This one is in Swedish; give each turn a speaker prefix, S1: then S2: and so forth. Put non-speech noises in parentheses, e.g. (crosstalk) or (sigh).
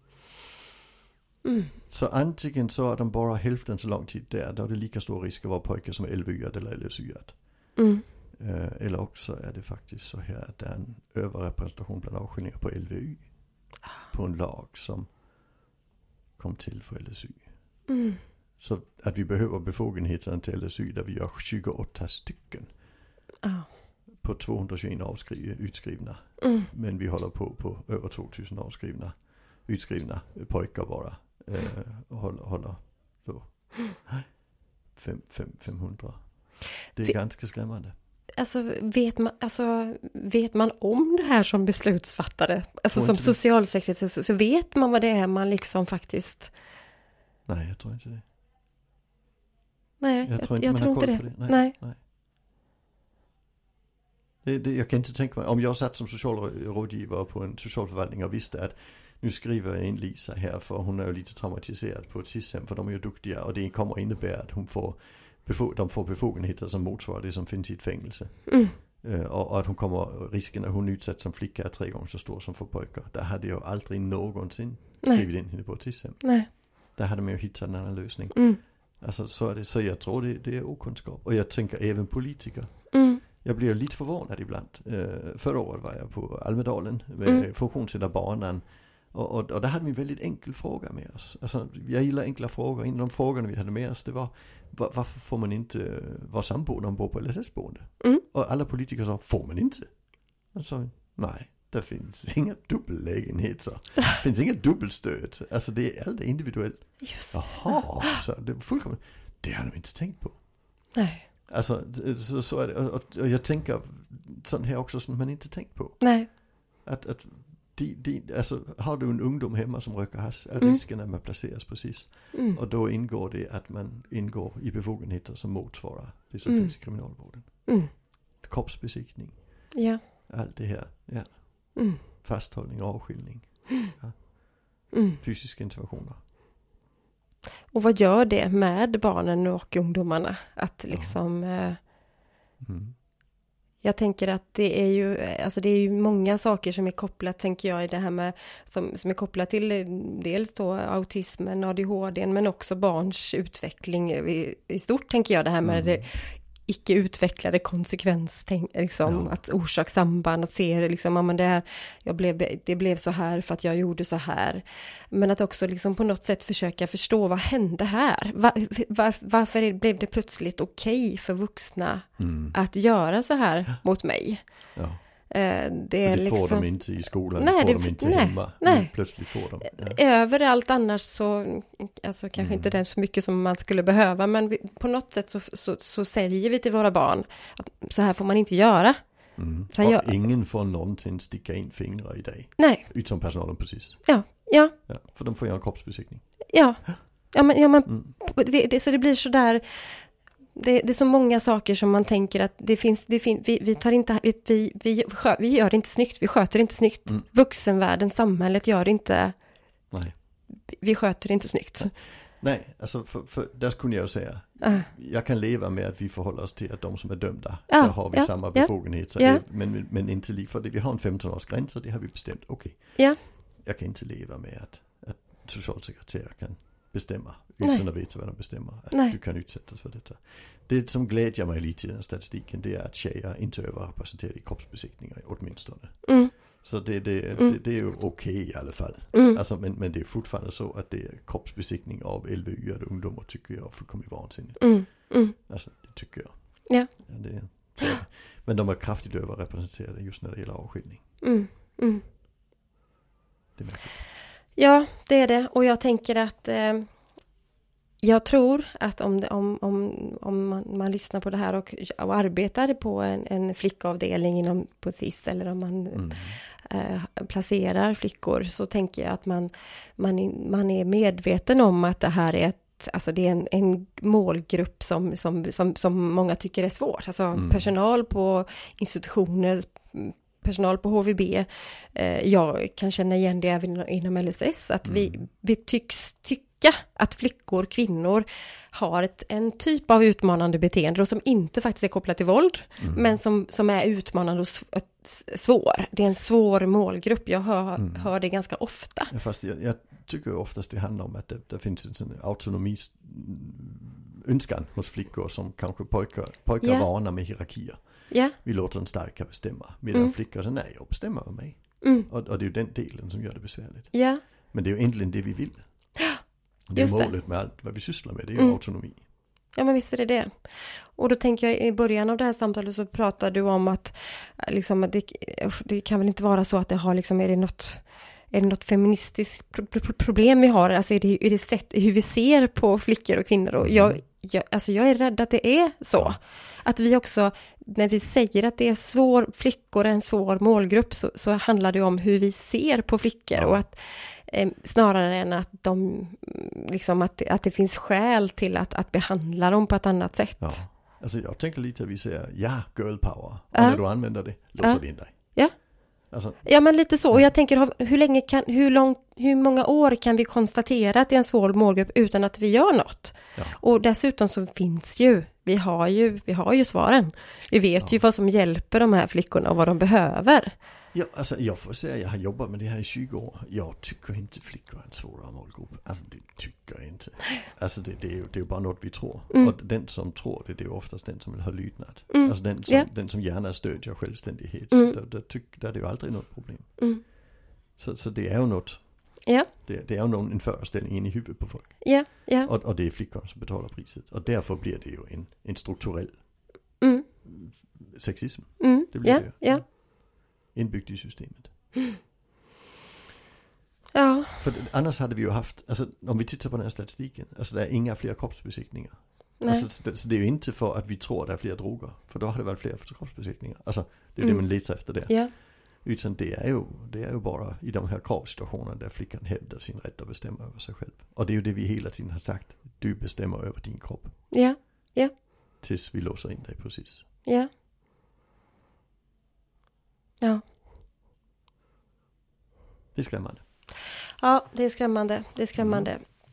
S1: Mm.
S2: Så antingen så är de bara hälften så lång tid där, då är det lika stor risk att vara pojke som är LVU-ad eller LSU-ad.
S1: Mm.
S2: Eh, Eller också är det faktiskt så här att det är en överrepresentation bland avskiljningar på LVU. På en lag som kom till för LSU.
S1: Mm.
S2: Så att vi behöver befogenheterna till LSU där vi gör 28 stycken
S1: Ja.
S2: på 221 avskri- utskrivna.
S1: Mm.
S2: Men vi håller på på över 2000 avskrivna, utskrivna pojkar bara. Eh, och håller, håller då fem, fem, 500. Det är
S1: Fi-
S2: ganska skrämmande.
S1: Alltså, vet man, alltså, vet man om det här som beslutsfattare? Alltså
S2: Tror
S1: som
S2: inte det.
S1: socialsekreterare, så, så vet man vad det är man liksom faktiskt...
S2: Nej, jag tror inte det.
S1: Nej,
S2: Jag tror inte
S1: jag
S2: man
S1: tror
S2: har
S1: inte
S2: koll
S1: det.
S2: på det. Nej.
S1: Nej.
S2: Det, det. Jag kan inte tänka mig, om jag satt som socialrådgivare på en socialförvaltning och visste att nu skriver jag in Lisa här för hon är ju lite traumatiserad på ett SIS-hem för de är ju duktiga och det kommer innebära att hon får, befo- de får befogenheter som motsvarar det som finns i ett fängelse.
S1: Mm.
S2: Eh, Och och att hon kommer, risken att hon utsätts som flicka är tre gånger så stor som för pojkar. Där hade jag aldrig någonsin
S1: Nej.
S2: skrivit in henne på ett SIS-hem.
S1: Nej.
S2: Där hade man ju hittat en annan lösning.
S1: Mm.
S2: Alltså så är det, så jag tror det, det är okunskap. Och jag tänker även politiker.
S1: Mm.
S2: Jag blir lite förvånad ibland. Eh, förra året var jag på Almedalen med
S1: Mm.
S2: funktionshinderbanan. Och, och, och där hade vi en väldigt enkel fråga med oss. Alltså, jag gillar enkla frågor. En av de frågorna vi hade med oss det var va- varför får man inte eh, vara sambo när man bor på LSS-boende?
S1: Mm.
S2: Och alla politiker sa, får man inte? Och så sa vi, nej, det finns (laughs) inga dubbellägenheter. Det finns inga dubbelstöd. Alltså det är allt är individuellt.
S1: Just det.
S2: Jaha, så det är fullkomligt. Det hade vi inte tänkt på.
S1: Nej.
S2: Alltså, så, så är det. Och, och jag tänker sånt här också som man inte tänkt på.
S1: Nej.
S2: Att, att de, de, alltså, har du en ungdom hemma som röker hasch är
S1: Mm.
S2: risken att man placeras precis.
S1: Mm.
S2: Och då ingår det att man ingår i befogenheter som motsvarar det som
S1: Mm.
S2: finns i kriminalvården.
S1: Mm.
S2: Kroppsbesiktning,
S1: Ja.
S2: allt det här. Ja.
S1: Mm.
S2: Fasthållning, avskiljning,
S1: Mm.
S2: fysiska interventioner.
S1: Och vad gör det med barnen och ungdomarna? Att liksom... Eh,
S2: Mm.
S1: Jag tänker att det är ju, alltså det är ju många saker som är kopplat, tänker jag, i det här med, som, som är kopplat till eh, dels då autismen, ADHD, men också barns utveckling i, i stort, tänker jag, det här
S2: Mm.
S1: med det icke utvecklade konsekvens, tänk, liksom,
S2: Ja.
S1: att orsakssamband, att se det liksom, ja, men det, här, jag blev, det blev så här för att jag gjorde så här. Men att också liksom på något sätt försöka förstå, vad hände här? Va- var, varför är- blev det plötsligt okej för vuxna
S2: Mm.
S1: att göra så här mot mig.
S2: Ja.
S1: Eh, Det
S2: För
S1: är
S2: det får de
S1: liksom
S2: inte i skolan,
S1: Nej,
S2: det får
S1: det-
S2: de inte
S1: nej,
S2: hemma.
S1: nej.
S2: Men plötsligt får de. Ja.
S1: överallt annars så, alltså kanske inte det
S2: Mm.
S1: är så mycket som man skulle behöva, men vi, på något sätt så, så, så säger vi till våra barn att så här får man inte göra.
S2: Mm.
S1: Så jag-
S2: Och ingen får någonsin sticka in fingrar i dig.
S1: Nej,
S2: Utom personalen precis.
S1: ja, ja,
S2: Ja. För de får göra en kroppsbesiktning.
S1: ja, ja, men, ja, men
S2: Mm.
S1: det, det, så det blir så där, det, det är så många saker som man tänker att det finns, det fin, vi, vi tar inte, vi, vi, vi, skö, vi gör det inte snyggt, vi sköter inte snyggt.
S2: Mm.
S1: Vuxenvärlden, samhället gör inte,
S2: Nej.
S1: vi sköter inte snyggt.
S2: Nej, alltså för, för, där kunde jag säga.
S1: Ah.
S2: Jag kan leva med att vi förhåller oss till att de som är dömda,
S1: Ja,
S2: där har vi
S1: ja,
S2: samma
S1: ja,
S2: befogenheter.
S1: ja.
S2: Det- Men, men inte liv för det. Vi har en 15-årsgräns och det har vi bestämt. Okej,
S1: Ja.
S2: jag kan inte leva med att, att socialsekreterare kan bestämma
S1: Nej.
S2: utan att veta vad de bestämmer. Att
S1: Nej.
S2: du kan utsättas för detta. Det som glädjer mig lite i den statistiken det är att tjejer inte är överrepresenterade i kroppsbesiktningar åtminstone.
S1: Mm,
S2: Så det, det, det, det är ju okej i alla fall.
S1: mm.
S2: Alltså, men, men det är fortfarande så att det är kroppsbesiktning av LVU-ade ungdomar tycker jag är fullkomligt vansinnigt.
S1: Mm, mm,
S2: Alltså det tycker jag.
S1: Ja.
S2: det, så är det. Men de är kraftigt överrepresenterade just när det gäller avskiljning.
S1: mm, mm.
S2: Det märker jag.
S1: Ja, det är det. Och jag tänker att eh, jag tror att om, det, om, om, om man, man lyssnar på det här och, och arbetar på en, en flickavdelning inom, på SIS eller om man
S2: Mm.
S1: eh, placerar flickor så tänker jag att man, man, är- man är medveten om att det här är ett Alltså det är en, en målgrupp som, som, som, som många tycker är svår. Alltså
S2: Mm.
S1: personal på institutioner, mm, personal på HVB. Eh, jag kan känna igen det även inom LSS, att vi, vi tycks tycka att flickor, kvinnor har ett, en typ av utmanande beteende och som inte faktiskt är kopplat till våld
S2: Mm.
S1: men som, som är utmanande och sv- s- svår. Det är en svår målgrupp, jag hör, hör det ganska ofta.
S2: Ja, fast jag, jag tycker ju oftast det handlar om att det, det finns en sån autonomist önskan hos flickor som kanske pojkar, pojkar
S1: Ja.
S2: varnar med hierarkier.
S1: Ja,
S2: Vi låter den starka bestämma. Medan
S1: Mm.
S2: flickor säger nej, jag bestämmer över mig.
S1: Mm.
S2: Och, och det är ju den delen som gör det besvärligt.
S1: ja,
S2: Men det är ju egentligen det vi
S1: (gasps)
S2: vill. Det
S1: Just
S2: är
S1: det.
S2: målet med allt vad vi sysslar med, det är ju
S1: Mm.
S2: autonomi.
S1: ja men visst är det det. Och då tänker jag i början av det här samtalet så pratade du om att eh, liksom, att det, usch, det kan väl inte vara så att det har liksom, är det något är det något feministiskt pro- pro- problem vi har? Alltså är det, är det sätt, hur vi ser på flickor och kvinnor? Och jag, jag, alltså jag är rädd att det är så. Att vi också, när vi säger att det är svår, flickor är en svår målgrupp, så, så handlar det om hur vi ser på flickor och att eh, snarare än att de, mm, liksom att, att det finns skäl till att, att behandla dem på ett annat sätt.
S2: Ja. Alltså jag tänker lite att vi säger ja, girl power. Och
S1: Ja.
S2: när du använder det låser vi in dig.
S1: Ja.
S2: Alltså,
S1: Ja, men lite så. Och jag tänker, har- hur, länge kan, hur, lång, hur många år kan vi konstatera att det är en svår målgrupp utan att vi gör något?
S2: Ja.
S1: Och dessutom så finns ju, vi har ju, vi har ju svaren. Vi vet ju vad som hjälper de här flickorna och vad de behöver.
S2: ja, alltså jag får säga jag har jobbat med det här i 20 år. Jag tycker inte flickor är en svårare målgrupp. Alltså det tycker jag inte. Alltså det, det, är, ju, det är ju bara något vi tror.
S1: Mm.
S2: Och den som tror det, det är ju oftast den som vill ha lydnad. Alltså den som,
S1: Ja.
S2: den som gärna stödjer självständighet. Där, där, tyck, där är det ju aldrig något problem.
S1: Mm.
S2: Så, så det är ju något,
S1: Ja,
S2: det, det är ju någon, en föreställning in i huvudet på folk.
S1: ja, ja.
S2: Och, och det är flickan som betalar priset. Och därför blir det ju en, en strukturell
S1: Mm,
S2: sexism
S1: mm,
S2: Det blir
S1: ja,
S2: det ju.
S1: ja,
S2: inbyggd i systemet.
S1: ja,
S2: För det- annars hade vi ju haft, alltså om vi tittar på den här statistiken, alltså det är inga fler kroppsbesiktningar.
S1: Nej.
S2: Alltså, det, så det är ju inte för att vi tror att det är fler droger. För då har det varit fler kroppsbesiktningar. Alltså det är det
S1: Mm.
S2: man letar efter där.
S1: Ja,
S2: Utan det är, ju, det är ju bara i de här kravsituationerna där flickan hävdar sin rätt att bestämma över sig själv. Och det är ju det vi hela tiden har sagt. Du bestämmer över din kropp.
S1: ja,
S2: Tills vi låser in dig precis.
S1: ja. Ja,
S2: Det är skrämmande.
S1: ja det är skrämmande. Det är skrämmande.